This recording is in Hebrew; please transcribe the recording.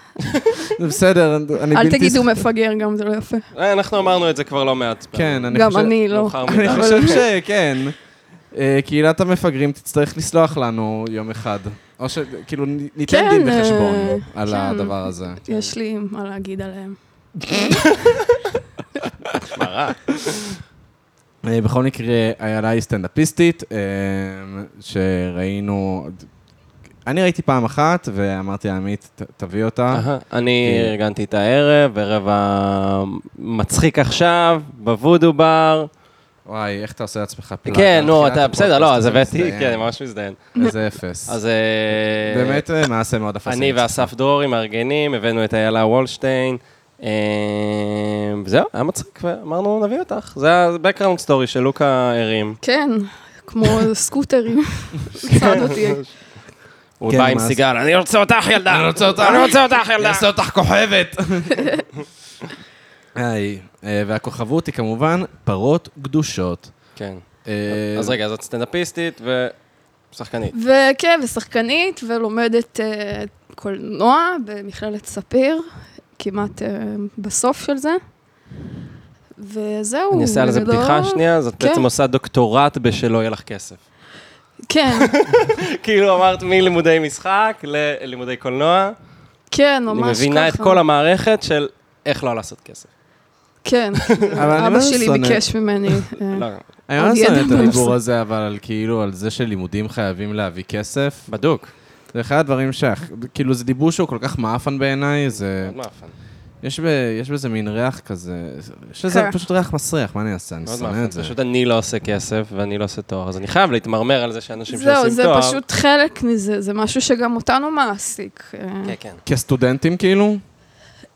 זה בסדר, אני בלתי... אל תגידו ספ- מפגר גם, זה לא יפה. אה, אנחנו אמרנו את זה כבר לא מעט. פעמים. כן, אני גם חושב... אני לא. מאוחר אני מדי. חושב שכן. אה, קהילת המפגרים תצטרך לסלוח לנו יום אחד. או שכאילו נ- ניתן כן, דין וחשבון אה, על כן. הדבר הזה. יש לי מה להגיד עליהם. מה רע? אה, בכל מקרה, איילה היא סטנדאפיסטית, אה, שראינו... אני ראיתי פעם אחת, ואמרתי לעמית, "ת- תביא אותה. אהה, אני כן. ארגנתי את הערב, ערב המצחיק עכשיו, בוודו בר. וואי, איך אתה עושה לעצמך פלאג? כן, על נו, תחילת אתה בסדר, לא, לא, הפודקאסט, אז אתה הבאתי, מזדיין. כן, אני ממש מזדיין. איזה אפס. אז אה, באמת, אה, מעשה מאוד אפס. אני ואסף דרורי מארגנים, הבאנו את איילה וולשטיין. אה, זהו, היה מצחיק, ואמרנו, נביא אותך. זה ה-background story של לוקה הרים. כן, כמו סקוטרים. כן. צעד אותי. הוא כן, בא עם מה- סיגר, אני רוצה אותך, ילדה! אני רוצה אותך! אני רוצה אותך, ילדה! יעשה אותך כוכבת. היי, אה, והכוכבות היא כמובן פרות גדושות. כן. אה, אז רגע, אז את סטנדאפיסטית ושחקנית. וכן, ושחקנית, ולומדת אה, קולנוע במכללת ספיר, כמעט אה, בסוף של זה. וזהו. אני אעשה על זה בגדול. בדיחה שנייה, אז את כן. בעצם עושה דוקטורט בשלא יהיה לך כסף. כן, כאילו אמרת מלימודי משחק ללימודי קולנוע, כן, ממש אני ככה. מבינה את כל המערכת של איך לא לעשות כסף. כן, אני אבא לא שלי שונא. ביקש ממני. אה, לא, אני ממש עוד שונא ידע את בנושא. הדיבור הזה, אבל על כאילו, על זה שלימודים חייבים להביא כסף. בדוק. זה אחד הדברים ש... כאילו, זה דיבור שהוא כל כך מעפן בעיניי, זה... מאוד מאפן. יש ב- יש בזה מין ריח כזה... יש לזה כן. פשוט ריח מסריח, מה אני אעשה? אני מאוד שונא מאפן. את זה. פשוט אני לא עושה כסף ואני לא עושה תואר, אז אני חייב להתמרמר על זה שאנשים שעושים זהו, תואר. זה פשוט חלק מזה, זה משהו שגם אותנו מעסיק. אה, כן, כן. כסטודנטים, כאילו?